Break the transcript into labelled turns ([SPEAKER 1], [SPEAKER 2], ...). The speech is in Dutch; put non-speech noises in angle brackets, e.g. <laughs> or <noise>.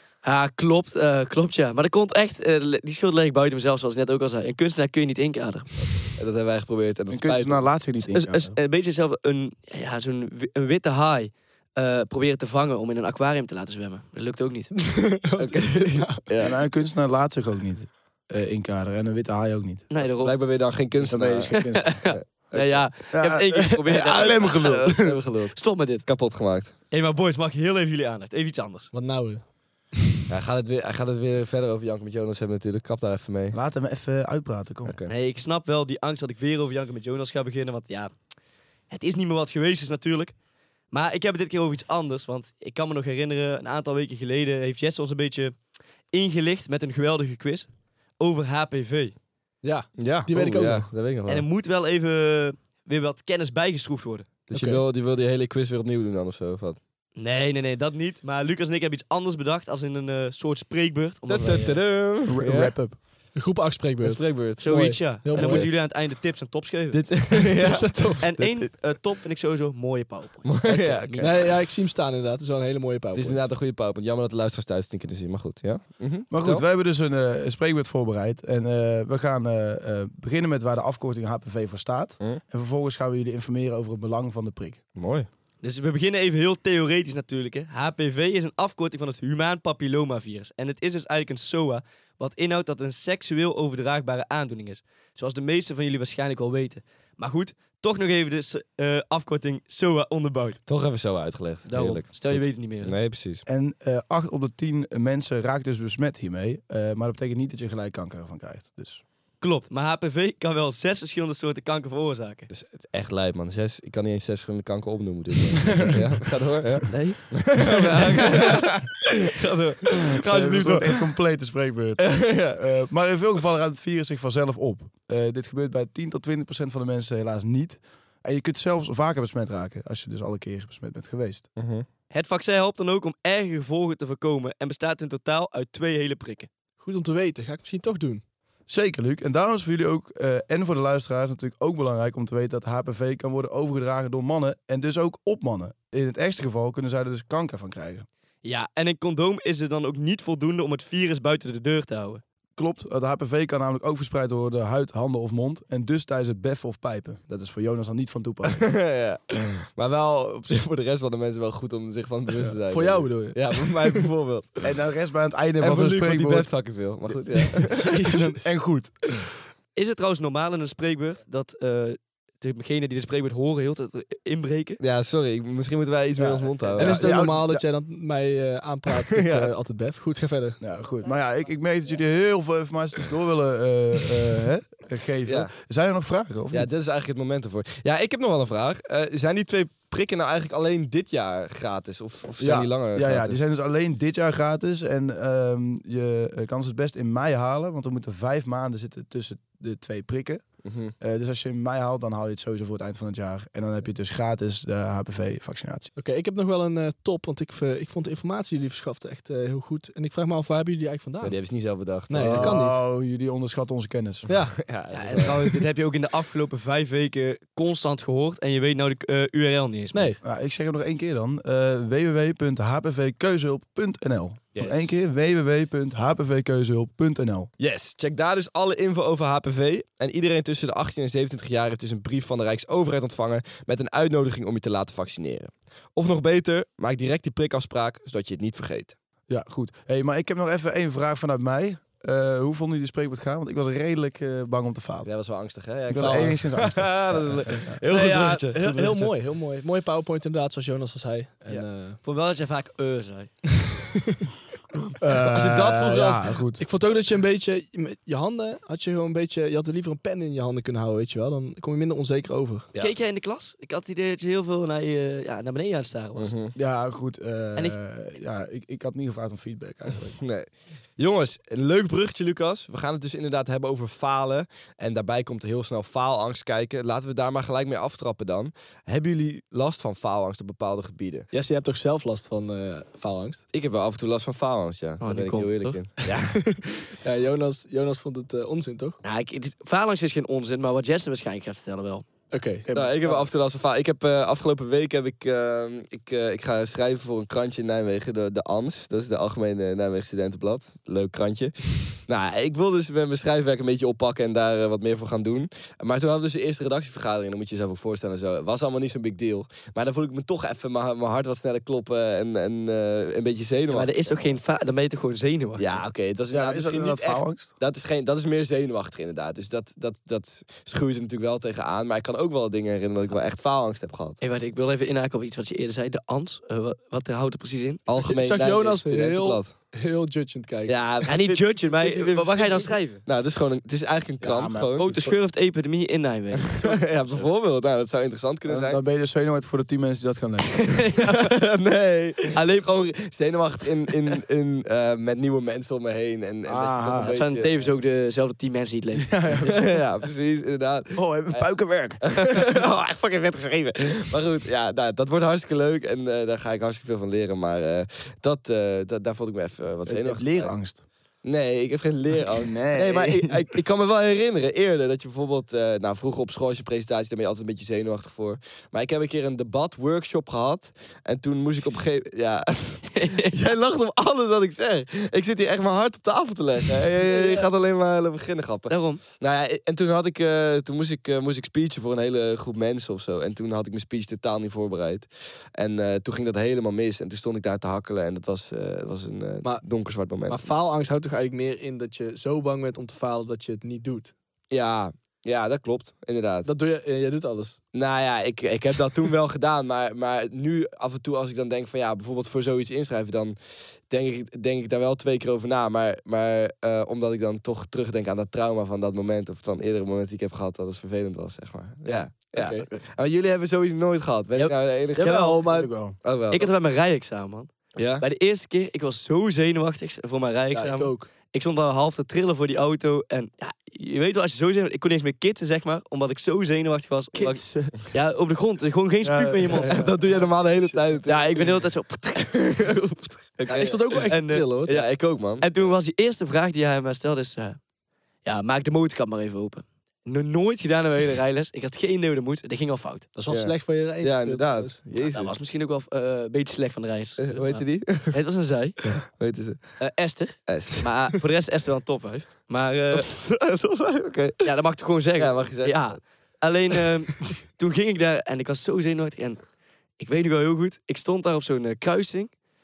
[SPEAKER 1] Ja, klopt, eh, klopt ja. Maar dat komt echt, eh, le- die schuld leg ik buiten mezelf, zoals ik net ook al zei. Een kunstenaar kun je niet inkaderen.
[SPEAKER 2] En dat hebben wij geprobeerd. En dat
[SPEAKER 3] En kun je
[SPEAKER 2] spijt
[SPEAKER 3] dus
[SPEAKER 2] me.
[SPEAKER 3] na laatst weer niet
[SPEAKER 1] Is- is
[SPEAKER 3] in.
[SPEAKER 1] een beetje hetzelfde, een, ja, zo'n wi- een witte haai eh, proberen te vangen om in een aquarium te laten zwemmen. Dat lukt ook niet. <laughs>
[SPEAKER 2] <laughs>
[SPEAKER 3] En een kunstenaar laat zich ook niet eh, inkaderen. En een witte haai ook niet.
[SPEAKER 1] Nee, daarom.
[SPEAKER 2] Blijkbaar ben je dan geen
[SPEAKER 3] Dan ben je dus
[SPEAKER 2] kunstenaar. <laughs>
[SPEAKER 3] geen kunstenaar.
[SPEAKER 1] Nee, ja, ik heb het één keer geprobeerd.
[SPEAKER 3] <laughs> Ja, alleen maar gelul.
[SPEAKER 2] Dat hebben we geluld.
[SPEAKER 1] Stop met dit.
[SPEAKER 2] Kapot gemaakt.
[SPEAKER 1] Hé, maar boys, mag ik heel even jullie aandacht? Even iets anders.
[SPEAKER 4] Wat nou weer?
[SPEAKER 2] Ja, hij, gaat het weer, hij gaat het weer verder over Janken met Jonas hebben natuurlijk. Kap daar even mee.
[SPEAKER 3] Laat hem even uitpraten, kom.
[SPEAKER 2] Oké.
[SPEAKER 1] Nee, ik snap wel die angst dat ik weer over Janken met Jonas ga beginnen. Want ja, het is niet meer wat geweest is natuurlijk. Maar ik heb het dit keer over iets anders. Want ik kan me nog herinneren, een aantal weken geleden heeft Jets ons een beetje ingelicht met een geweldige quiz over HPV.
[SPEAKER 4] Ja,
[SPEAKER 2] Ja,
[SPEAKER 4] Die weet ik ook
[SPEAKER 2] ja,
[SPEAKER 4] nog.
[SPEAKER 2] Dat weet ik nog wel.
[SPEAKER 1] En er moet wel even weer wat kennis bijgeschroefd worden.
[SPEAKER 2] Dus
[SPEAKER 4] Oké.
[SPEAKER 2] je wil, die wil die hele quiz weer opnieuw doen dan of zo? Of wat?
[SPEAKER 1] Nee, nee, nee, dat niet. Maar Lucas en ik hebben iets anders bedacht als in een eh, soort spreekbeurt. Omdat wij, eh,
[SPEAKER 3] R-
[SPEAKER 2] Ja.
[SPEAKER 3] Wrap-up.
[SPEAKER 4] de groep
[SPEAKER 2] Een
[SPEAKER 4] afspreekbeurt.
[SPEAKER 2] spreekbeurt.
[SPEAKER 1] zoiets, ja. En dan
[SPEAKER 4] mooi.
[SPEAKER 1] moeten jullie aan het einde tips en tops geven.
[SPEAKER 2] <laughs> Dit
[SPEAKER 4] Ja.
[SPEAKER 2] ja.
[SPEAKER 1] en één eh, top vind ik sowieso mooie PowerPoint.
[SPEAKER 2] <laughs> ja, oké.
[SPEAKER 4] Nee, ja, ik zie hem staan inderdaad. Het is wel een hele mooie
[SPEAKER 2] Het
[SPEAKER 4] pauze.
[SPEAKER 2] is inderdaad een goede pauwpunt. Jammer dat de luisteraars thuis het niet kunnen zien, maar goed. Ja? Mhm.
[SPEAKER 3] Maar goed,
[SPEAKER 2] Vertel.
[SPEAKER 3] we hebben dus een, eh, een spreekwoord voorbereid. En eh, we gaan eh, eh, beginnen met waar de afkorting HPV voor staat.
[SPEAKER 2] Hm.
[SPEAKER 3] En vervolgens gaan we jullie informeren over het belang van de prik.
[SPEAKER 2] Mooi.
[SPEAKER 1] Dus we beginnen even heel theoretisch natuurlijk. Hè. HPV is een afkorting van het humaan papillomavirus. En het is dus eigenlijk een SOA, wat inhoudt dat het een seksueel overdraagbare aandoening is. Zoals de meesten van jullie waarschijnlijk wel weten. Maar goed, toch nog even de s- eh, afkorting SOA onderbouwd.
[SPEAKER 2] Toch even zo uitgelegd.
[SPEAKER 1] Daarom.
[SPEAKER 2] Heerlijk.
[SPEAKER 1] Stel je
[SPEAKER 2] Goed.
[SPEAKER 1] weet het niet meer.
[SPEAKER 2] Nee, precies.
[SPEAKER 3] En eh, acht op de tien mensen raakt dus besmet hiermee. Eh, maar dat betekent niet dat je gelijk kanker ervan krijgt. <laughs> Dus
[SPEAKER 1] Klopt, maar HPV kan wel zes verschillende soorten
[SPEAKER 2] <laughs>
[SPEAKER 1] kanker veroorzaken. <laughs>
[SPEAKER 2] Dus het is echt lijp, man. Zes, ik kan niet eens zes verschillende kanker opnoemen. Dus, ja, ga door. Ja.
[SPEAKER 1] Nee?
[SPEAKER 3] Ga alsjeblieft door. Eh, Echt complete <laughs> spreekbeurt. Eh, maar in veel gevallen ruimt het virus zich vanzelf op. Eh, dit gebeurt bij 10 tot 20 procent van de mensen helaas niet. En je kunt zelfs vaker besmet raken als je dus alle keren besmet bent geweest.
[SPEAKER 2] Mhm.
[SPEAKER 1] Het vaccin helpt dan ook om erge gevolgen te voorkomen en bestaat in totaal uit twee hele prikken.
[SPEAKER 4] Goed om te weten. Ga ik misschien toch doen.
[SPEAKER 3] Zeker, Luc. En daarom is voor jullie ook eh, en voor de luisteraars natuurlijk ook belangrijk om te weten dat HPV kan worden overgedragen door mannen en dus ook op mannen. In het ergste geval kunnen zij er dus kanker van krijgen.
[SPEAKER 1] Ja, en een condoom is er dan ook niet voldoende om het virus buiten de deur te houden.
[SPEAKER 3] Klopt, het HPV kan namelijk ook verspreid worden door huid, handen of mond. En dus tijdens het beffen of pijpen. Dat is voor Jonas dan niet van toepassing.
[SPEAKER 2] <laughs> <laughs> ja. Maar wel op zich voor de rest van de mensen wel goed om zich van bewust te zijn.
[SPEAKER 4] Voor jou
[SPEAKER 2] <laughs>
[SPEAKER 4] bedoel je?
[SPEAKER 2] Ja, voor mij bijvoorbeeld.
[SPEAKER 3] en de rest bij het einde
[SPEAKER 2] En
[SPEAKER 3] van
[SPEAKER 2] voor
[SPEAKER 3] zo'n
[SPEAKER 2] Luc, want die beft fucking
[SPEAKER 3] spreekwoord.
[SPEAKER 2] veel. Maar goed, ja.
[SPEAKER 3] En goed.
[SPEAKER 1] Is het trouwens normaal in een spreekbeurt dat eh degene die de spreekbeurt horen heel de tijd eh, inbreken?
[SPEAKER 2] Ja, sorry. ik- Misschien moeten wij iets meer
[SPEAKER 3] Ja,
[SPEAKER 2] ons mond
[SPEAKER 3] en
[SPEAKER 2] houden.
[SPEAKER 4] En
[SPEAKER 3] Ja,
[SPEAKER 4] is het ook
[SPEAKER 3] ja,
[SPEAKER 4] normaal
[SPEAKER 3] ja.
[SPEAKER 4] dat jij dan mij eh, aanpraat dat ik
[SPEAKER 2] oh, <laughs> Ja.
[SPEAKER 4] eh, altijd bef? Goed, ga verder.
[SPEAKER 3] Nou goed, maar ja, ik, ik merk dat jullie heel veel informatie tussendoor willen eh, eh, hè, geven.
[SPEAKER 2] Ja.
[SPEAKER 3] Zijn er nog vragen? Of
[SPEAKER 2] Ja,
[SPEAKER 3] niet?
[SPEAKER 2] dit is eigenlijk het moment ervoor. Ja, ik heb nog wel een vraag. Eh, zijn die twee prikken nou eigenlijk alleen dit jaar gratis? Of, of zijn
[SPEAKER 3] Ja,
[SPEAKER 2] die langer
[SPEAKER 3] ja, ja, die
[SPEAKER 2] eh, gratis?
[SPEAKER 3] zijn dus alleen dit jaar gratis. En ehm, je eh, kan ze het best in mei halen, want er moeten vijf maanden zitten tussen de twee prikken.
[SPEAKER 2] Mhm.
[SPEAKER 3] Eh, dus als je in mei haalt, dan haal je het sowieso voor het eind van het jaar. En dan heb je dus gratis de HPV-vaccinatie.
[SPEAKER 4] Oké, ik heb nog wel een eh, top, want ik, ver- ik vond de informatie die jullie verschaften echt eh, heel goed. En ik vraag me af, waar hebben jullie die eigenlijk
[SPEAKER 2] Nee, die
[SPEAKER 4] vandaan?
[SPEAKER 2] hebben ze niet zelf bedacht.
[SPEAKER 4] Nee, dat kan niet.
[SPEAKER 3] Oh, jullie onderschatten onze kennis.
[SPEAKER 2] <laughs>
[SPEAKER 4] Ja,
[SPEAKER 2] Ja,
[SPEAKER 1] Ja, en trouwens, dit heb je ook in de afgelopen vijf weken constant gehoord. En je weet nou de eh, URL niet eens meer.
[SPEAKER 4] nee.
[SPEAKER 3] Nou, ik zeg het nog één keer dan. eh www.hpvkeuzehulp.nl Nog één keer www.hpvkeuzehulp.nl
[SPEAKER 2] Yes, check daar dus alle info over HPV. En iedereen tussen de 18 en 27 jaar heeft dus een brief van de Rijksoverheid ontvangen met een uitnodiging om je te laten vaccineren. Of nog beter, maak direct die prikafspraak zodat je het niet vergeet.
[SPEAKER 3] Ja, goed. hey, maar ik heb nog even één vraag vanuit mij. Eh, hoe vonden jullie de spreekwoord gaan? Want ik was redelijk eh, bang om te falen.
[SPEAKER 2] Jij was wel angstig, hè? Ja,
[SPEAKER 3] ik
[SPEAKER 2] zag
[SPEAKER 3] was
[SPEAKER 2] het.
[SPEAKER 3] enigszins angstig.
[SPEAKER 2] <laughs> dat is leuk. Heel
[SPEAKER 4] Nee,
[SPEAKER 2] goed
[SPEAKER 4] ja,
[SPEAKER 2] bruggetje.
[SPEAKER 4] heel, heel mooi, heel mooi. Mooie PowerPoint inderdaad, zoals Jonas al zei. En, eh,
[SPEAKER 1] Voor wel dat jij vaak eh zei.
[SPEAKER 3] Eh,
[SPEAKER 4] Als je dat vroeger
[SPEAKER 3] Ja, goed.
[SPEAKER 4] ik vond ook dat je een beetje, met je handen had je gewoon een beetje, je had er liever een pen in je handen kunnen houden, weet je wel. Dan kom je minder onzeker over.
[SPEAKER 2] Ja.
[SPEAKER 1] Keek jij in de klas? Ik had het idee dat je heel veel naar, je, eh, ja, naar beneden aan het staren was.
[SPEAKER 2] Mhm.
[SPEAKER 3] Ja, goed. eh,
[SPEAKER 1] En
[SPEAKER 3] ja, ik, ik had niet gevraagd om feedback eigenlijk.
[SPEAKER 2] Nee. Jongens, een leuk bruggetje, Lucas. We gaan het dus inderdaad hebben over falen. En daarbij komt er heel snel faalangst kijken. Laten we daar maar gelijk mee aftrappen dan. Hebben jullie last van faalangst op bepaalde gebieden?
[SPEAKER 4] Jesse, je hebt toch zelf last van eh, faalangst?
[SPEAKER 2] Ik heb wel af en toe last van faalangst, ja. Daar
[SPEAKER 1] nu
[SPEAKER 2] ben ik
[SPEAKER 1] komt
[SPEAKER 2] heel
[SPEAKER 1] het,
[SPEAKER 2] eerlijk in. Ja.
[SPEAKER 4] Ja, Jonas, Jonas vond het eh, onzin, toch?
[SPEAKER 1] Nou, ik, het, phalanx is geen onzin, maar wat Jesse waarschijnlijk gaat vertellen wel.
[SPEAKER 4] Oké.
[SPEAKER 2] Nou, ik heb af en toe last van faal. Ik heb eh, afgelopen week heb ik, eh, ik, eh, ik ga schrijven voor een krantje in Nijmegen, de, de ANS. Dat is de Algemene Nijmegen Studentenblad. Leuk
[SPEAKER 3] <laughs>
[SPEAKER 2] krantje. nou, ik wil dus met mijn schrijfwerk een beetje oppakken en daar eh, wat meer voor gaan doen. Maar toen hadden we dus de eerste redactievergadering, dan moet je jezelf ook voorstellen. Zo. Was allemaal niet zo'n big deal. Maar dan voel ik me toch even mijn mijn hart wat sneller kloppen en, en eh, een beetje zenuwachtig.
[SPEAKER 1] maar er is ook geen fa- dan ben je toch gewoon zenuwachtig.
[SPEAKER 2] Ja, oké. het was
[SPEAKER 3] Ja,
[SPEAKER 2] inderdaad
[SPEAKER 3] is dat
[SPEAKER 2] misschien
[SPEAKER 3] inderdaad
[SPEAKER 2] niet echt
[SPEAKER 3] faalangst?
[SPEAKER 2] dat is, geen, dat is meer zenuwachtig inderdaad. Dus dat, dat, dat schuurt er natuurlijk wel tegenaan. Maar ik kan ook wel dingen herinneren dat ik wel echt faalangst heb gehad.
[SPEAKER 1] Hey, wacht, ik wil even inhaken op iets wat je eerder zei. De ant. Eh, wa- wat houdt het precies in?
[SPEAKER 2] Algemeen
[SPEAKER 4] ik zag
[SPEAKER 2] Nijmegen
[SPEAKER 4] Jonas
[SPEAKER 2] Studentenblad.
[SPEAKER 4] Heel judgend kijken.
[SPEAKER 2] Ja,
[SPEAKER 1] Ja, niet judgen, maar
[SPEAKER 2] dit- dit-
[SPEAKER 1] wat, wat ga je dan schrijven?
[SPEAKER 2] nou, het is, gewoon een, het is eigenlijk een
[SPEAKER 3] Ja,
[SPEAKER 2] krant.
[SPEAKER 3] maar
[SPEAKER 2] gewoon.
[SPEAKER 1] Grote schurft-epidemie in
[SPEAKER 2] <laughs>
[SPEAKER 1] Nijmegen.
[SPEAKER 2] ja, bijvoorbeeld. Nou, dat zou interessant kunnen
[SPEAKER 3] Dan,
[SPEAKER 2] zijn.
[SPEAKER 3] dan ben je dus zenuwachtig voor de tien mensen die dat gaan lezen.
[SPEAKER 2] <laughs> nee.
[SPEAKER 1] Alleen
[SPEAKER 2] Gewoon zenuwachtig in, in, in, eh, met nieuwe mensen om me heen. En, en dat je
[SPEAKER 3] Ah,
[SPEAKER 2] toch een
[SPEAKER 3] dat
[SPEAKER 1] Het zijn
[SPEAKER 2] beetje-
[SPEAKER 1] tevens ook dezelfde tien mensen die
[SPEAKER 2] <laughs>
[SPEAKER 1] het lezen.
[SPEAKER 2] ja, precies, inderdaad.
[SPEAKER 3] <laughs>
[SPEAKER 2] <laughs>
[SPEAKER 3] Oh, hebben puikenwerk.
[SPEAKER 2] oh, echt fucking vet geschreven. Maar goed, ja, nou, dat wordt hartstikke leuk en eh, daar ga ik hartstikke veel van leren. Maar eh, dat, eh, da- daar vond ik me even eh, wat zenuwachtig. bij.
[SPEAKER 3] Leerangst. Oh,
[SPEAKER 2] Nee, ik heb geen leerangst.
[SPEAKER 3] Nee.
[SPEAKER 2] Nee, maar ik, ik, ik kan me wel herinneren eerder dat je bijvoorbeeld, eh, nou vroeger op school als je presentatie, daar ben je altijd een beetje zenuwachtig voor. Maar ik heb een keer een debat-workshop gehad en toen moest ik op een gegeven ja, <laughs> jij lacht om alles wat ik zeg. Ik zit hier echt mijn hart op tafel te leggen. Je, je- je gaat alleen maar eh, beginnen grappen.
[SPEAKER 1] Daarom.
[SPEAKER 2] Nou ja, en toen, had ik, eh, toen moest, ik, eh, moest ik speechen voor een hele groep mensen of zo. En toen had ik mijn speech totaal niet voorbereid. En eh, toen ging dat helemaal mis. En toen stond ik daar te hakkelen. En dat was, eh, dat was een eh,
[SPEAKER 4] Maar-
[SPEAKER 2] donkerzwart moment.
[SPEAKER 4] Maar faalangst houdt toch eigenlijk meer in dat je zo bang bent om te falen dat je het niet doet.
[SPEAKER 2] ja, ja, dat klopt. Inderdaad.
[SPEAKER 4] Dat doe je, eh, jij doet alles.
[SPEAKER 2] Nou ja, ik, ik heb dat toen wel gedaan. Maar, maar nu af en toe als ik dan denk van ja, bijvoorbeeld voor zoiets inschrijven. Dan denk ik, denk ik daar wel twee keer over na. Maar, maar eh, omdat ik dan toch terugdenk aan dat trauma van dat moment. Of van eerdere moment die ik heb gehad dat het vervelend was, zeg maar. Ja. ja.
[SPEAKER 4] Oké.
[SPEAKER 2] Maar jullie hebben zoiets nooit gehad. Ben ik
[SPEAKER 1] Ja.
[SPEAKER 2] nou de enige?
[SPEAKER 1] Jawel, maar
[SPEAKER 3] Ik wel.
[SPEAKER 2] Oh, wel.
[SPEAKER 1] ik had het bij mijn rijexamen, man.
[SPEAKER 2] Ja? <laughs>
[SPEAKER 1] Bij de eerste keer, ik was zo zenuwachtig voor mijn
[SPEAKER 4] Ja, ik
[SPEAKER 1] rijexamen. ik,
[SPEAKER 4] ook.
[SPEAKER 1] stond al half te trillen voor die auto. En ja, je weet wel, als je zo zenuwachtig... Ik kon niet eens meer kitsen, zeg maar. Omdat ik zo zenuwachtig was. omdat ik- ja, op de grond. Gewoon geen spuug
[SPEAKER 3] Ja,
[SPEAKER 1] meer in je
[SPEAKER 2] <laughs>
[SPEAKER 1] mond. zeg maar.
[SPEAKER 2] Dat doe jij normaal de hele tijd.
[SPEAKER 1] Ja, ik ben de hele tijd zo...
[SPEAKER 4] Ja, ik stond ook wel echt
[SPEAKER 1] En,
[SPEAKER 4] te
[SPEAKER 1] eh,
[SPEAKER 4] trillen hoor.
[SPEAKER 2] Ja, ik ook, man.
[SPEAKER 1] En toen was die eerste vraag die hij mij stelde is... eh, ja, maak de motorkap maar even open. nog nooit gedaan in mijn hele rijles. Ik had geen idee hoe dat moest. Dat ging al fout.
[SPEAKER 4] Dat is wel
[SPEAKER 2] Ja.
[SPEAKER 4] slecht voor je race.
[SPEAKER 2] Ja,
[SPEAKER 4] <laughs>
[SPEAKER 2] inderdaad.
[SPEAKER 1] Nou,
[SPEAKER 2] Jezus.
[SPEAKER 1] dat was misschien ook wel eh, een beetje slecht van de reis.
[SPEAKER 2] Eh, Hoe heette die?
[SPEAKER 1] Het was een zij.
[SPEAKER 2] Hoe heette ze?
[SPEAKER 1] Eh, Esther.
[SPEAKER 2] S.
[SPEAKER 1] Maar eh, voor de rest is Esther wel een top vijf. Maar eh,
[SPEAKER 2] <laughs> Oké.
[SPEAKER 1] ja, dat mag ik toch gewoon zeggen.
[SPEAKER 2] Ja, mag je zeggen.
[SPEAKER 1] Ja, alleen ehm, toen ging ik daar en ik was zo zenuwachtig. En ik weet nog wel heel goed, ik stond daar op zo'n eh, kruising.